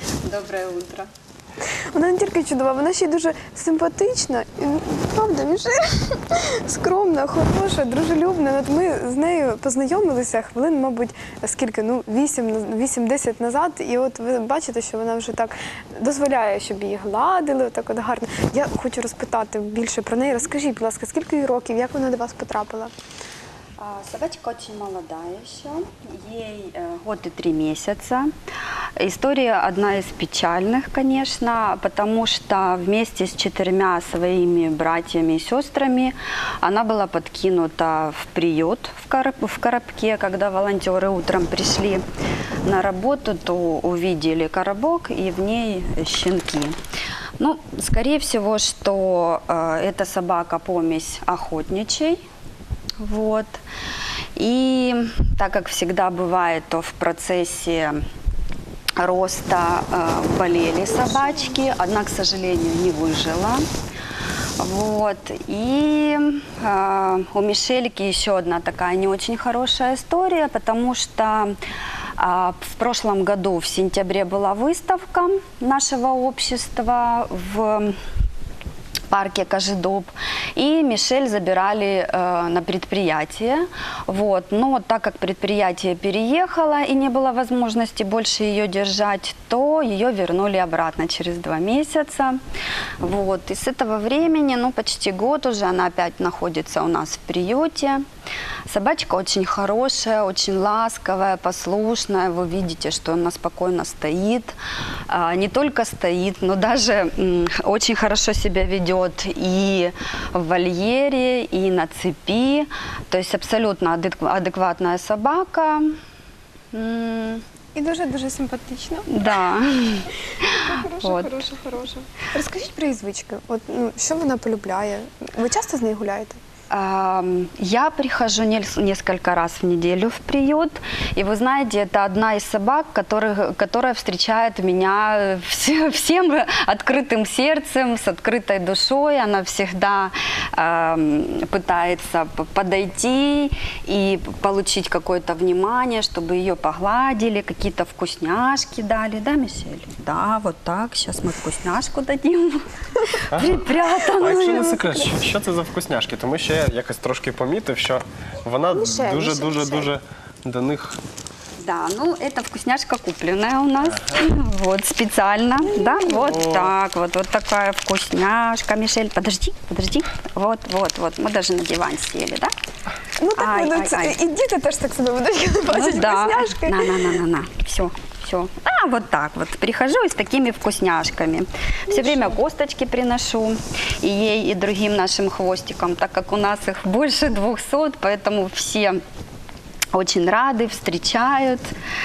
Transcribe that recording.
Доброе утро. Вона не тільки чудова, вона ще й дуже симпатична. І, Правда, Мішель скромна, хороша, дружелюбна. От ми з нею познайомилися хвилин, мабуть, скільки? Ну, 8-10 назад. І от ви бачите, що вона вже так дозволяє, щоб її гладили, так от гарно. Я хочу розпитати більше про неї. Розкажіть, будь ласка, скільки років, як вона до вас потрапила? А, Собачка очень молодая еще, ей э, год и три месяца. История одна из печальных, конечно, потому что вместе с четырьмя своими братьями и сестрами она была подкинута в приют в, короб- в коробке. Когда волонтеры утром пришли на работу, то увидели коробок и в ней щенки. Ну, скорее всего, что э, эта собака помесь охотничьей, вот. И так как всегда бывает, то в процессе роста э, болели собачки. Одна, к сожалению, не выжила. Вот. И э, у Мишельки еще одна такая не очень хорошая история, потому что а, в прошлом году в сентябре была выставка нашего общества в парке Кожедуб. И Мишель забирали э, на предприятие. Вот. Но так как предприятие переехало и не было возможности больше ее держать, то ее вернули обратно через два месяца. Вот. И с этого времени, ну почти год уже, она опять находится у нас в приюте. Собачка очень хорошая, очень ласковая, послушная. Вы видите, что она спокойно стоит. А, Не только стоит, но даже очень хорошо себя ведет и в вольере, и на цепи. То есть абсолютно адек- адекватная собака. І дуже-дуже симпатична. Да. Хороша, От. хороша, хороша. Розкажіть про її звички. От, ну, що вона полюбляє? Ви часто з нею гуляєте? Я прихожу несколько раз в неделю в приют, и вы знаете, это одна из собак, которых, которая встречает меня все- всем открытым сердцем, с открытой душой. Она всегда пытается подойти и получить какое-то внимание, чтобы ее погладили, какие-то вкусняшки дали, да, Мишель? Да, вот так. Сейчас мы вкусняшку дадим. А Припрятанную. що, що це за вкусняшки? Тому що я якось трошки помітив, що вона Мішель, дуже, Мішель, дуже, Мішель. дуже до них Да, ну это вкусняшка купленная у нас. Вот специально. Да, вот так вот. Вот такая вкусняшка. Мишель, подожди, подожди. Вот, вот, вот. Мы даже на диван сели, да? Ну так Ай, ведуть. ай, ай. І діти теж так себе ведуть, коли бачать ну, да. вкусняшки. На, на, на, на, на. Все, все. А, вот так вот. Прихожу и с такими вкусняшками. Все время косточки приношу. И ей, и другим нашим хвостикам, так как у нас их больше 200, поэтому все очень рады, встречают,